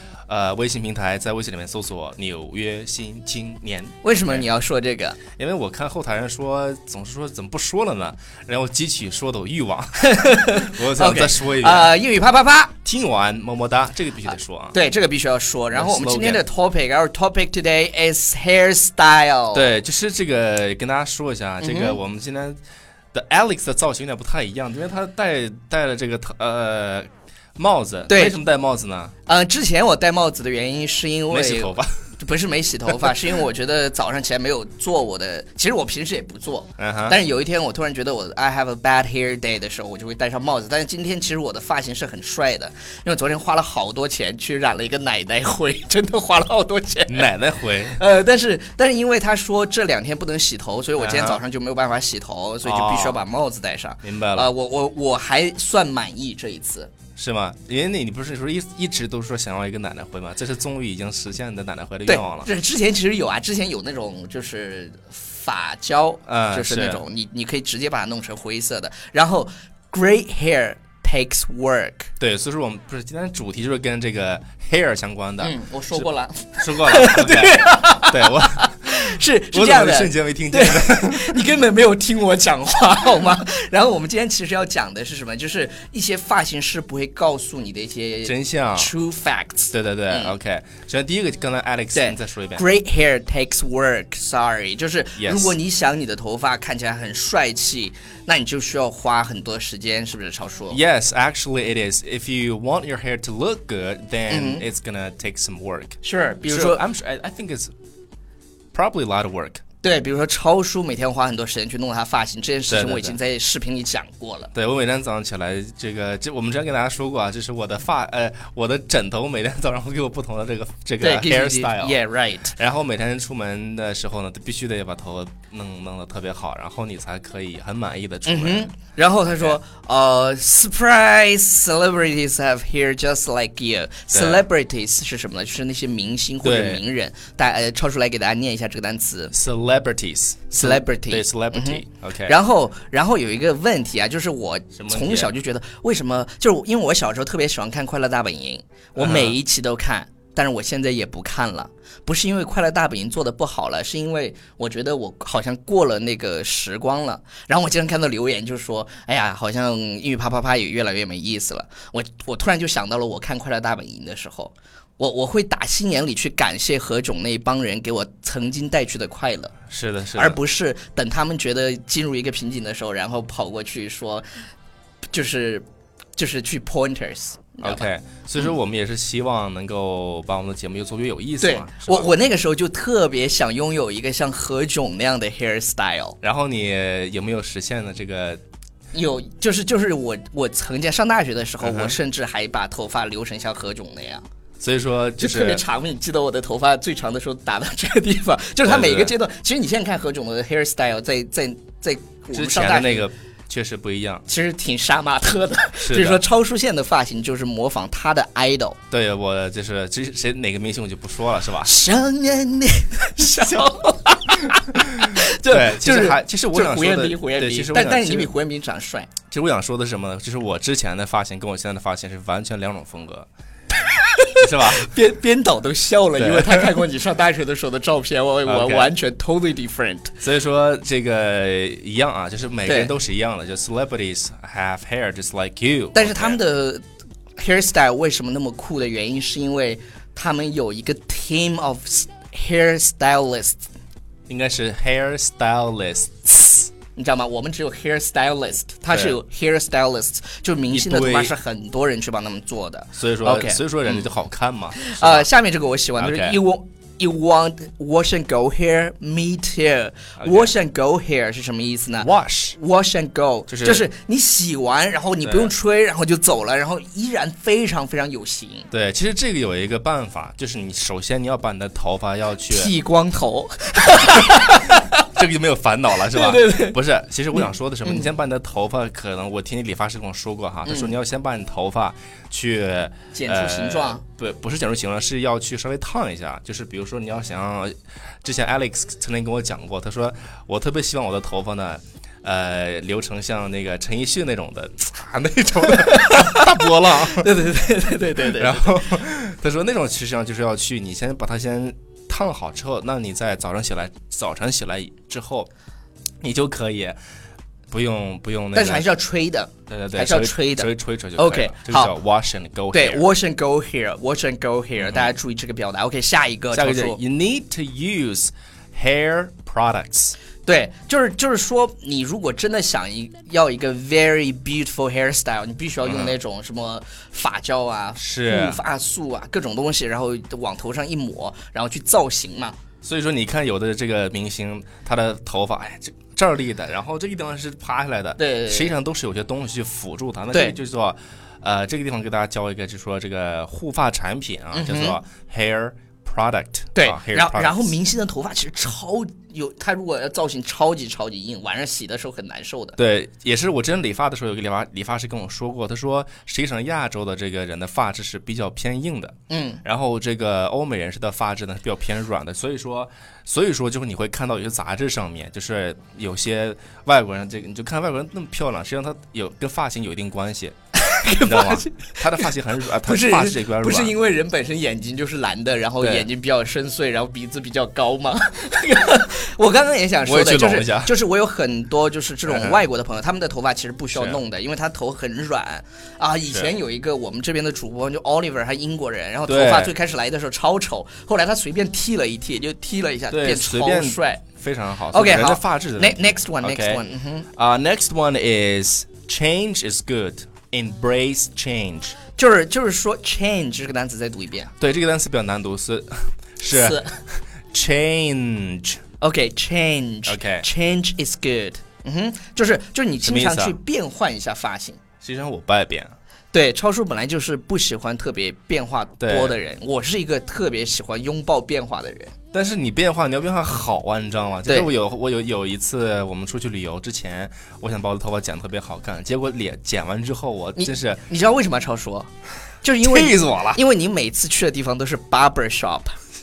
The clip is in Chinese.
呃微信平台，在微信里面搜索“纽约新青年为什么你要说这个？”，因为我看后台人说总是说怎么不说了呢，然后激起说的欲望， 我想 OK，再说一遍。呃，英语啪啪啪。听完么么哒，这个必须得说啊。对，这个必须要说。然后我们 slogan 今天的 topic，our topic today is hairstyle。，对，就是这个跟大家说一嗯下啊，这个我们今天的 Alex 的造型有点不太一样，因为他戴戴了这个呃帽子。对为什么戴帽子呢？呃，之前我戴帽子的原因是因为没洗头发。不是没洗头发，是因为我觉得早上起来没有做我的，其实我平时也不做，嗯哼但是有一天我突然觉得我 I have a bad hair day 的时候，我就会戴上帽子。但是今天其实我的发型是很帅的，因为我昨天花了好多钱去染了一个奶奶灰， 真的花了好多钱。奶奶回。呃，但是但是因为他说这两天不能洗头，所以我今天啊哈早上就没有办法洗啊头，所以就必须要把帽子戴上。明白了呃，我我我还算满意这一次。是吗？因为你你不是说一一直都说想要一个奶奶回吗？这是终于已经实现你的奶奶回的对愿望，了。这之前其实有啊，之前有那种就是发胶，嗯就是是那种你你可以直接把它弄成灰色的。然后，great hair takes work。对，所以说我们不是今天主题就是跟这个 hair 相关的，嗯，我说过了，说 过了。对，对我是 是我这怎样么瞬的，间没听见呢？你根本没有听我讲话好吗？ 然后我们今天其实要讲的是什么？就是一些发型师不会告诉你的一些真相。 true facts。对对对、o k 首先第一个，刚才嗯 Alex 对你再说一遍。 Great hair takes work. Sorry，就是 Yes 如果你想你的头发看起来很帅气，那你就需要花很多时间，是不是？超叔 Yes, actually it is. If you want your hair to look good, then it's gonna take some work. Sure，比如 So 说 I'm sure I, I think it's probably a lot of work. 对，比如说超叔每天花很多时间去弄他发型，这件事对情对我已经在视频里讲过了。对我每天早上起来，这个这我们之前跟大家说过啊，就是我的发呃我的枕头每天早上会给我不同的这个这个对 hairstyle， ，Yeah right。然后每天出门的时候呢，必须得把头弄弄得特别好，然后你才可以很满意的出门。然后他说，呃，surprise celebrities have hair just like you。celebrities 是什么呢？就是那些明星或者对名人。大呃，超叔来给大家念一下这个单词 Celebrities， ，celebrity。嗯对 celebrity，OK，、然后，然后有一个问题啊，就是我么问题啊从小就觉得，为什么就是因为我小时候特别喜欢看《快乐大本营》，嗯我每一期都看，但是我现在也不看了，不是因为《快乐大本营》做的不好了，是因为我觉得我好像过了那个时光了。然后我经常看到留言就说，哎呀，好像英语啪啪啪也越来越没意思了。我我突然就想到了我看《快乐大本营》的时候。我我会打心眼里去感谢何炅那一帮人给我曾经带去的快乐，是的，是的，而不是等他们觉得进入一个瓶颈的时候，然后跑过去说，就是就是去 pointers 你知道吧。 OK，所以嗯说我们也是希望能够把我们的节目越做越有意思对嘛。是吧我，我那个时候就特别想拥有一个像何炅那样的 hairstyle，然后你有没有实现呢？这个有就是就是我我曾经上大学的时候，嗯哼我甚至还把头发留成像何炅那样，所以说就特别是长。你记得我的头发最长的时候打到这个地 方，就是他对对每一个对阶段。其实你现在看何炅的 hairstyle，在在在我之们上前大学的那个确实不一样。其实挺杀马特的。是的比如说超叔现的发型就是模仿他的 idol，对我就是这谁哪个明星我就不说了，是吧？想念你的 笑。就对，其就实是还其实我就是想胡说彦的，斌，胡彦对，其斌实，我但想但是其你比实胡彦斌长得帅。其实我想说的是什么呢？就是我之前的发型跟我现在的发型是完全两种风格， 是吧？编编导都笑了，对因为他看过你上大学的时候的照片， 我我 OK 完全 totally different。所以说这个一样啊，就是每个人对都是一样的，就 celebrities have hair just like you，但是他们的 hairstyle 为什么那么酷的原因，是因为他们有一个 team of hairstylists，应该是 hair stylists。你知道吗？我们只有 hairstylist，它是对有 hairstylist，就是明星的头一发堆是很多人去帮他们做的。所以说 OK 嗯所以说人家就好看嘛。是吧呃，下面这个我喜欢的就是 OK you want you want wash and go hair, me too. Wash and go hair 是什么意思呢 wash ？Wash and go 就是就是你洗完，然后你不用对吹，然后就走了，然后依然非常非常有型。对，其实这个有一个办呃法，就是你首先你要把你的头发要去，剃光头， 这个就没有烦恼了，是吧？对对嗯不是，其实我想说的什么，你先把你的头发，可能我听你理发师跟我说过哈，他说你要先把你头发去剪出形 状，呃不不是剪出形状，是要去稍微烫一下，就是比如说你要想要，之前 Alex 曾经跟我讲过，他说我特别希望我的头发呢。呃，留成像那个陈奕迅那种的，啊，那种的大波浪。对对对对对对对。然后 他说那种实际上就是要去，你先把它先烫好之后，那你在早上起来，早晨起来之后，你就可以不用不用那个，但是还是要吹的。对对对，还是要稍微吹的稍微吹一吹就 OK，可以了这好个叫 wash and go。对。，wash and go here，wash and go here，大家注意这个表达。OK，下一个，嗯下一个超就是叔 you need to use hair products。对，就是就是说，你如果真的想一要一个 very beautiful hairstyle，你必须要用那种什么发胶啊、嗯是护发素啊，各种东西，然后往头上一抹，然后去造型嘛。所以说，你看有的这个明星，他的头发，哎，这这儿立的，然后这个地方是趴下来的，对对对实际上都是有些东西去辅助它。那对这个就叫，呃，这个地方给大家教一个，就说这个护发产品啊，叫做 hair product 嗯对，啊、hair 然后 products 然后明星的头发其实超有，他如果要造型超级超级硬，晚上洗的时候很难受的。对，也是我之前理发的时候，有个理发理发师跟我说过，他说实际上亚洲的这个人的发质是比较偏硬的，嗯，然后这个欧美人士的发质呢是比较偏软的，所以说，所以说就是你会看到有些杂志上面，就是有些外国人，这个你就看外国人那么漂亮，实际上他有跟发型有一定 关系，你知道吗？他的发型很软，他不是发质也比较软，不是因为人本身眼睛就是蓝的，然后对眼睛比较深邃，然后鼻子比较高吗？ 我刚刚也想说我的，也去就拢是一下就是我有很多就是这种嗯外国的朋友，他们的头发其实不需要是啊弄的，因为他头很软啊。以前有一个我们这边的主播就 Oliver，他英国人，然后头对发最开始来的时候超丑，后来他随便剃了一剃，就剃了一下对变随超便帅。非常好。 OK，人好的发质的 Ne- Next one，next OK one，嗯哼。啊、n e x t one is change is good, embrace change。就是就是说 change 这个单词再读一遍，对，这个单词比较难读，是是 change。 OK change OK change is good，嗯哼，就是就是你经什么常意思啊去变换一下发型。实际上我不爱变，对，超叔本来就是不喜欢特别变化多对的人，我是一个特别喜欢拥抱变化的人。但是你变化，你要变化好啊，你知道吗？就是对我有我有有一次我们出去旅游之前，我想把我的头发剪得特别好看，结果脸剪完之后，我你真是你知道为什么超叔？就是因为气死我了。因为你每次去的地方都是 barber shop、